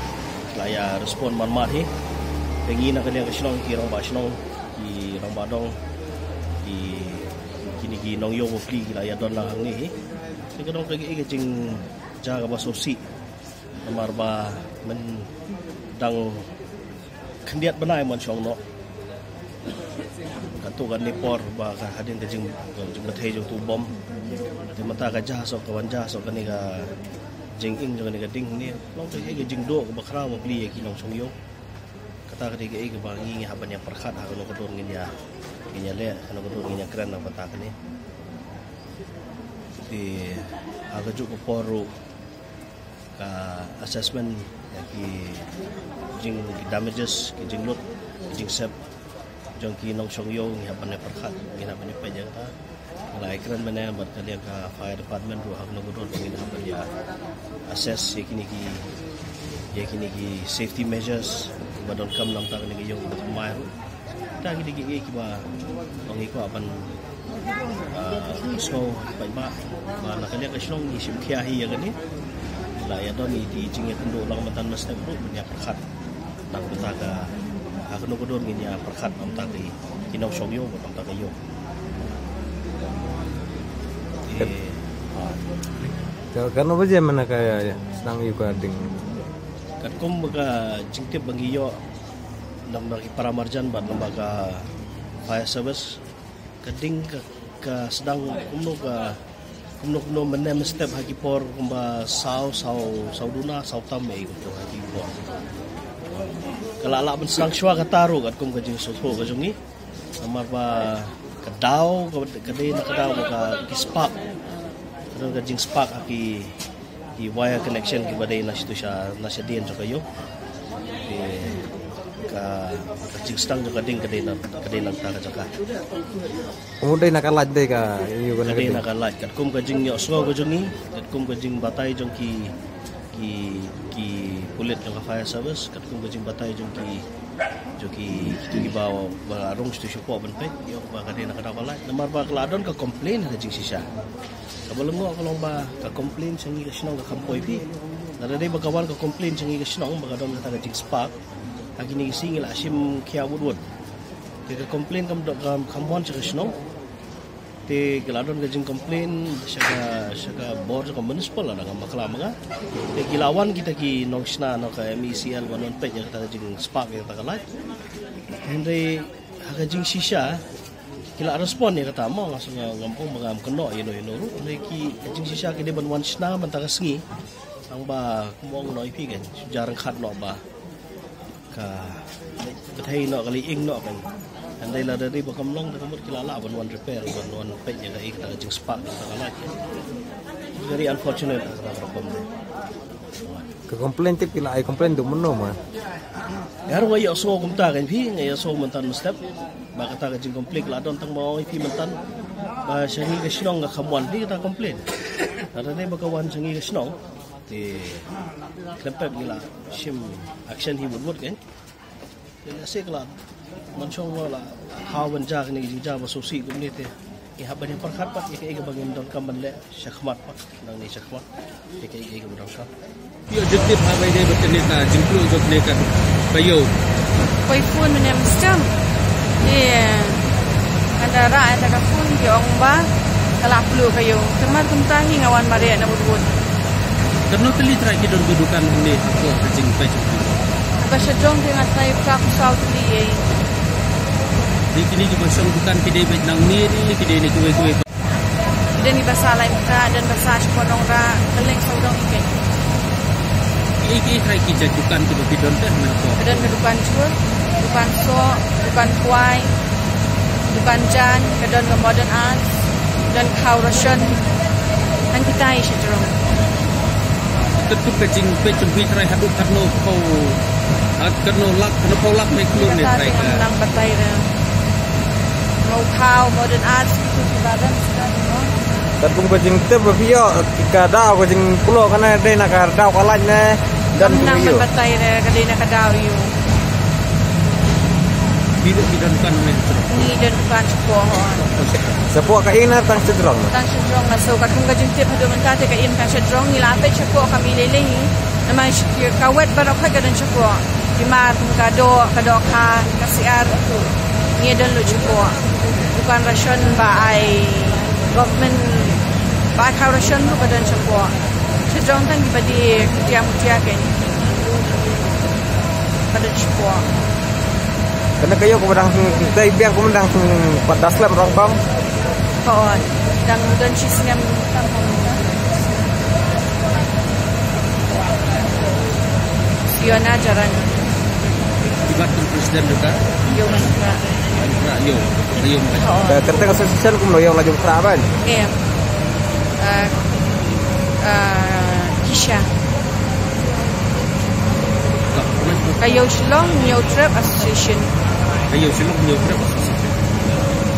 laya respon man mar hi pengi nakaliang ke shalom ki rong ba ki rong ba dong ki kini ki nong yo pli kila ya don lang ni. Hi kadang kagi ke jing jaga ba sosi mar ba men dang kendiat benai mon chong no kan tu kan nipor ba ka hadin ka jing jing mathai jong tu bom. Ti mata ka jah so ka wan jah so ka ni ka jing ing jong ni ka ding ni. Long ka ge jing do ka ba khra mo pli ki nong chong yo. Kata ka di ge ge ba ngi ha ban ya perkhat ha no ka dor ngi ya ngi ya le no ka dor ngi ya kran na bata ka ni. Ti aga ju ko poru ka assessment ya ki jing damages ki jing lot ki jing sep. Jong ki nong chong yo ngi hapan ne perkhat ngi na ban pe jang ta. Lai kran mena bat kalian ka fire department ru hak no godon ngi na ban ya assess ye kini ki ye kini ki safety measures badon kam nam ta ni yo mai ru ta ki ki ki ba ngi ko apan so pai ba ba na kalian ka shlong ni sim khia hi ya gani la ya don ni di jinge kendo lang matan mas na bro nya perkhat nang beta ka aku no kodor ngi nya perkhat am ta ki kinau shong yo am ta ka yo. Kalau karena apa je mana kaya senang juga ding. kat kum baga jingtip bangi yo nam bagi para marjan bat lembaga fire service. Kading ka, ka sedang kumno ka kumno menem step haki por kumba sau sau sau duna sau tame ko haki por. Kala ala ben sedang shwa ka taru kat kum ka jing so ka jungi amar ba kadau ka kadai na kadau ka kispak kadang ka jing spark haki ki wire connection ki badai na situ siya na siya diyan ka kacing stang jo kading kadai na kadai na ta ka Kemudian nak kalat deh ka iyo ko kadai na nak. ka light. Kat kum kajing yo so ko jongi kat kum kajing batay jong ki ki ki pulit jong ka fire service. Kat kum kajing batay jong ki jo ki kitu ki bawa ba rong stu syo po ban pe yo ba kadai na ka ta ka light namar ba kladon ka complain ka jing sisya Kabalungo ako lang ba ka-complain sa nga sinong ka kampoy pi. Naraday ba kawan ka-complain sa nga sinong baka doon ka taga jig spark. Ang ginisingil asim kaya woodwood. Ti ka-complain kam kam kamwan sa sinong. Ti giladon ka jing complain siya ka siya ka board sa municipal na nga maklama nga. Ti gilawan kita ki nong sina no ka MECL wanon pe nga taga jing spark nga taga light. Hindi Haka jing shisha kila respon ni kata mo ngasong ngampung mga keno ino ino ru ki jing shisha ki de ban wan sna man ta sengi ang ba kumong noi pi kan jarang khat no ba ka ka thei no kali ing no kan andai la dari ba kam long ta kamut kila la ban wan repair ban wan pe ya ka ik ta jing spark ta kala very unfortunate ta problem ke komplain tip kila ai komplain du meno ma. Yar wa ya so kum ta kan phi ngai so mentan mustap ba kata ka jing komplik la don tang mo phi mentan ba shangi ka shnong ka khamwan phi ta komplain ada ne ba ka wan shangi ka shnong ti krepep gila shim action hi bud bud kan ti la se kala man chong wa la ha wan ja ni ja ba so ni te i ha ban par khat pat i ka ba ngin don kam ban le shakhmat pat nang ni shakhmat i ka i ka ba dong khat Pio jektip habai dia bertenit na jengklu jok nekat kayo. Koi stem. Ye. Anda ra anda ka phun ki ong ba. Kala flu kayo. Tahi ngawan mare na budbud. Kerana kali try kita dudukan ini aku kecing pecik. Ba shajong ki ngatai ka ku south li ye. Di kini juga song bukan kidai bet nang ni ni kidai ni kuwe kuwe. Dan ni basa lai ka dan basa shponong ra keleng saudong iken. Iki try kita dukan kita bidon dah nak Dan kedukan chur, dukan so, dukan kuai, dukan jan, ke modern arts, dan kau Russian. Dan kita ai shajong. Tentu kecing pecik bi try haduk karno kau at karno lak karno kau lak mai keluar ni Kita try tengok ka. menang batai dia. Mau kau modern arts itu kebadan sekarang. no? dan kum kajing tip ba pio ka da kajing pulo kana de na ka da ka laj ne dan kum menang yo batai dia kali nak kadau you. Bidon bidon kan mai terus. Ni dan bukan sekohon. sepo ka ina tang sedrong Tang sedrong na so kadung kajing tip hadu mentate ka im tang sedrong ni lape cakok kami lele ni. Nama syukir kawet barok ka gadan cakok. Bimar ka do ka do ka kasiar ni dan lu cakok. Bukan ration ba ai government ba ka ration lu gadan cakok. Sedrong tang di badi kutia mutia ken. Pada kana kayo ko dang dai biang ko dang padas lab rong kam Kawan dan dan si singam tampang. Siona jaran Ibatkan presiden juga. yo mantra. Ra yo. Yo mai. Kawan. ka teng sosial kum lo yo laju tra ban Eh. Uh, uh, Kisha. Kayo Shillong New Trip Association. Hayo, sunog niyo, pre, masasakit.